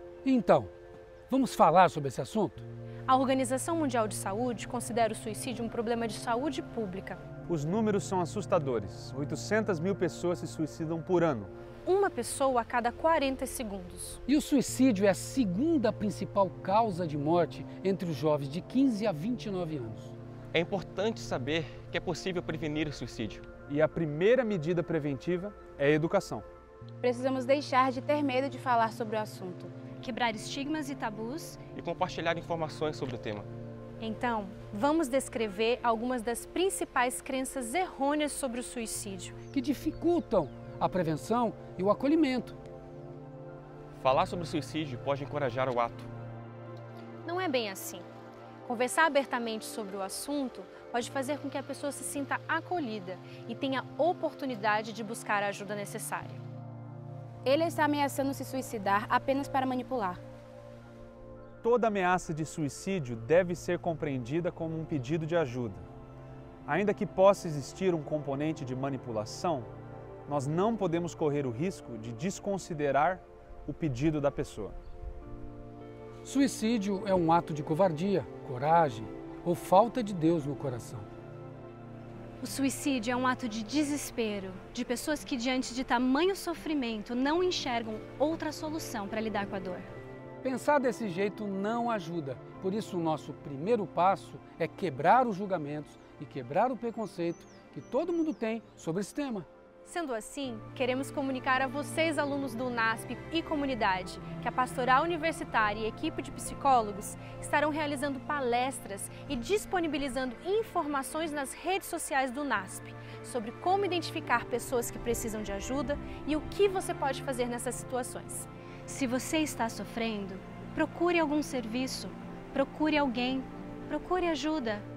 Então, vamos falar sobre esse assunto? A Organização Mundial de Saúde considera o suicídio um problema de saúde pública. Os números são assustadores. 800 mil pessoas se suicidam por ano. Uma pessoa a cada 40 segundos. E o suicídio é a segunda principal causa de morte entre os jovens de 15 a 29 anos. É importante saber que é possível prevenir o suicídio. E a primeira medida preventiva é a educação. Precisamos deixar de ter medo de falar sobre o assunto. Quebrar estigmas e tabus. E compartilhar informações sobre o tema. Então, vamos descrever algumas das principais crenças errôneas sobre o suicídio. Que dificultam a prevenção e o acolhimento. Falar sobre o suicídio pode encorajar o ato. Não é bem assim. Conversar abertamente sobre o assunto pode fazer com que a pessoa se sinta acolhida e tenha oportunidade de buscar a ajuda necessária. Ele está ameaçando se suicidar apenas para manipular. Toda ameaça de suicídio deve ser compreendida como um pedido de ajuda. Ainda que possa existir um componente de manipulação, nós não podemos correr o risco de desconsiderar o pedido da pessoa. Suicídio é um ato de covardia, coragem ou falta de Deus no coração. O suicídio é um ato de desespero, de pessoas que, diante de tamanho sofrimento, não enxergam outra solução para lidar com a dor. Pensar desse jeito não ajuda. Por isso, o nosso primeiro passo é quebrar os julgamentos e quebrar o preconceito que todo mundo tem sobre esse tema. Sendo assim, queremos comunicar a vocês, alunos do UNASP e comunidade, que a Pastoral Universitária e equipe de psicólogos estarão realizando palestras e disponibilizando informações nas redes sociais do UNASP sobre como identificar pessoas que precisam de ajuda e o que você pode fazer nessas situações. Se você está sofrendo, procure algum serviço, procure alguém, procure ajuda.